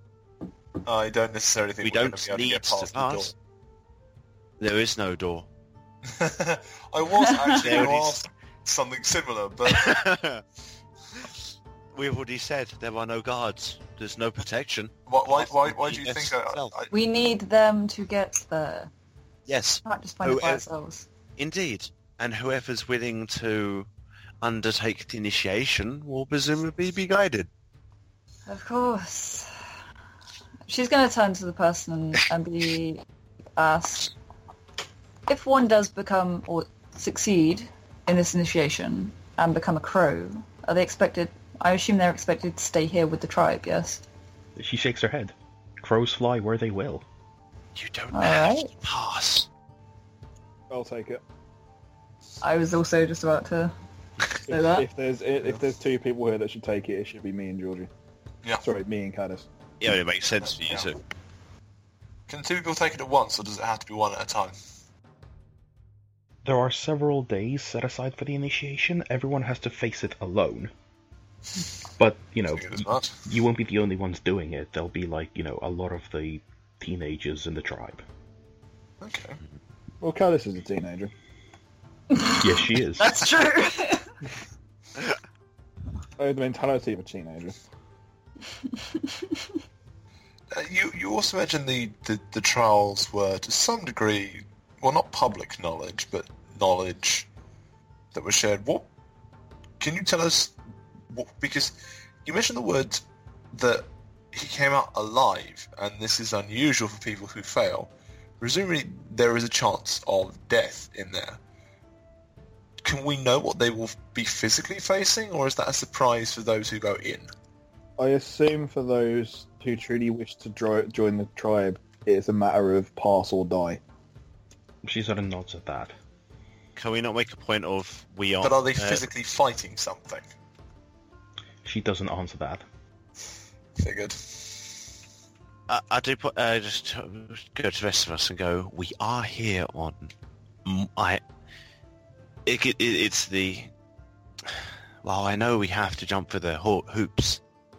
I don't necessarily think we we're don't gonna be need able to get past to pass. There is no door. the door. I was actually There going to it is. ask something similar, but We've already said there are no guards. There's no protection. why, why, why, why do you Yes, think I, self. I, we need them to get there. Yes, Can't just find it by Whoever- ourselves. indeed. And whoever's willing to undertake the initiation will presumably be guided. Of course. She's going to turn to the person and be asked if one does become or succeed in this initiation and become a crow. Are they expected? I assume they're expected to stay here with the tribe. Yes. She shakes her head. Crows fly where they will. You don't All have right. to pass. I'll take it. I was also just about to. If, Say that. if there's if there's two people here that should take it, it should be me and Georgie. Yeah. Sorry, me and Cadis. Yeah, it makes sense for you too. can two people take it at once, or does it have to be one at a time? There are several days set aside for the initiation. Everyone has to face it alone. But, you know, Figured as much. you won't be the only ones doing it. There'll be, like, you know, a lot of the teenagers in the tribe. Okay. Well, Cadis is a teenager. Yes, she is. That's true. I have the mentality of a teenager. Uh, you you also mentioned the, the, the trials were to some degree, well, not public knowledge, but knowledge that was shared. What Can you tell us, what, because you mentioned the word that he came out alive, and this is unusual for people who fail. Presumably, there is a chance of death in there. Can we know what they will be physically facing, or is that a surprise for those who go in? I assume for those who truly wish to dro- join the tribe, it's a matter of pass or die. She sort of nods at that. Can we not make a point of we are? But are they uh, physically fighting something? She doesn't answer that. Figured. I, I do put uh, just uh, go to the rest of us and go. We are here on. m- I. It, it, it's the. Well, I know we have to jump for the ho- hoops.